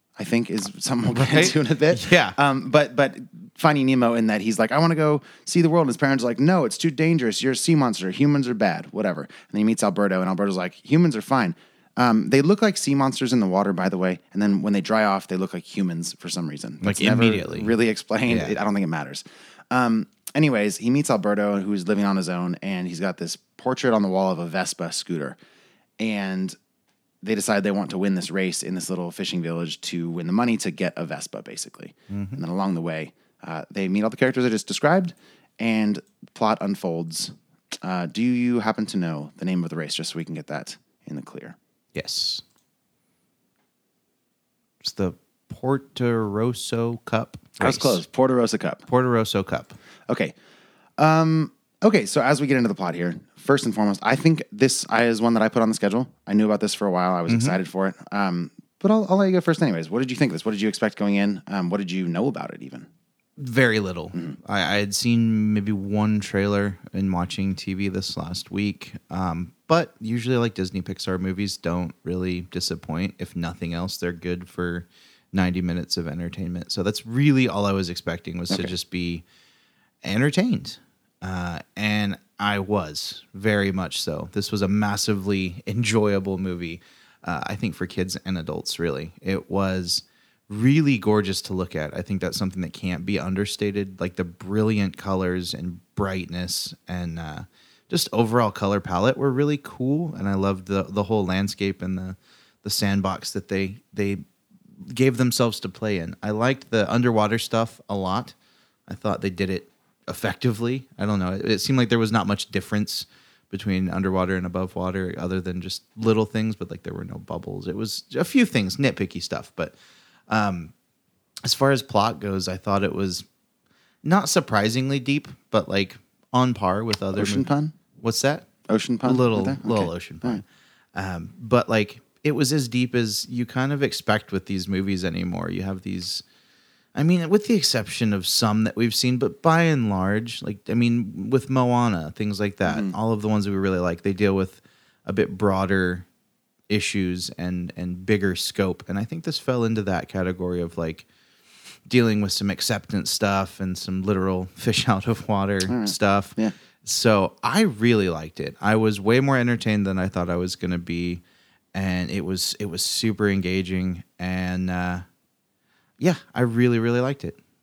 I think is something we'll get into in a bit. Yeah. Um, but but Finding Nemo in that he's like, I want to go see the world. And his parents are like, No, it's too dangerous. You're a sea monster. Humans are bad. Whatever. And then he meets Alberto, and Alberto's like, Humans are fine. Um, they look like sea monsters in the water, by the way. And then when they dry off, they look like humans for some reason. Like That's never immediately. Really explained. Yeah. It- I don't think it matters. Um, Anyways, he meets Alberto, who's living on his own, and he's got this portrait on the wall of a Vespa scooter. And they decide they want to win this race in this little fishing village to win the money to get a Vespa, basically. Mm-hmm. And then along the way, uh, they meet all the characters I just described, and plot unfolds. Uh, do you happen to know the name of the race, just so we can get that in the clear? Yes. It's the Portoroso Cup. I was race. close. Porto Rosa Cup. Portoroso Cup. Okay. Um, okay, so as we get into the plot here, first and foremost, I think this I- is one that I put on the schedule. I knew about this for a while. I Mm-hmm. was excited for it. Um, but I'll, I'll let you go first, anyways. What did you think of this? What did you expect going in? Um, what did you know about it, even? Very little. I, I had seen maybe one trailer in watching TV this last week. Um, but usually, like Disney Pixar movies, don't really disappoint. If nothing else, they're good for 90 minutes of entertainment. So that's really all I was expecting was to just be entertained. Uh, and I was very much so. This was a massively enjoyable movie, uh, I think, for kids and adults, really. It was really gorgeous to look at. I think that's something that can't be understated. Like the brilliant colors and brightness and uh, just overall color palette were really cool. And I loved the, the whole landscape and the, the sandbox that they, they gave themselves to play in. I liked the underwater stuff a lot. I thought they did it effectively. I don't know. It, it seemed like there was not much difference between underwater and above water other than just little things, but like there were no bubbles. It was a few things, nitpicky stuff, but um, as far as plot goes, I thought it was not surprisingly deep, but like on par with other Ocean mov- pun? What's that? Ocean pun A little, right there? little Okay. ocean pun. Um, but like it was as deep as you kind of expect with these movies anymore. You have these. I mean, with the exception of some that we've seen, but by and large, like I mean, with Moana, things like that, Mm-hmm. all of the ones that we really like, they deal with a bit broader issues and and bigger scope. And I think this fell into that category of like dealing with some acceptance stuff and some literal fish out of water stuff. Yeah. So I really liked it. I was way more entertained than I thought I was going to be, and it was it was super engaging. And uh, yeah, I really really liked it.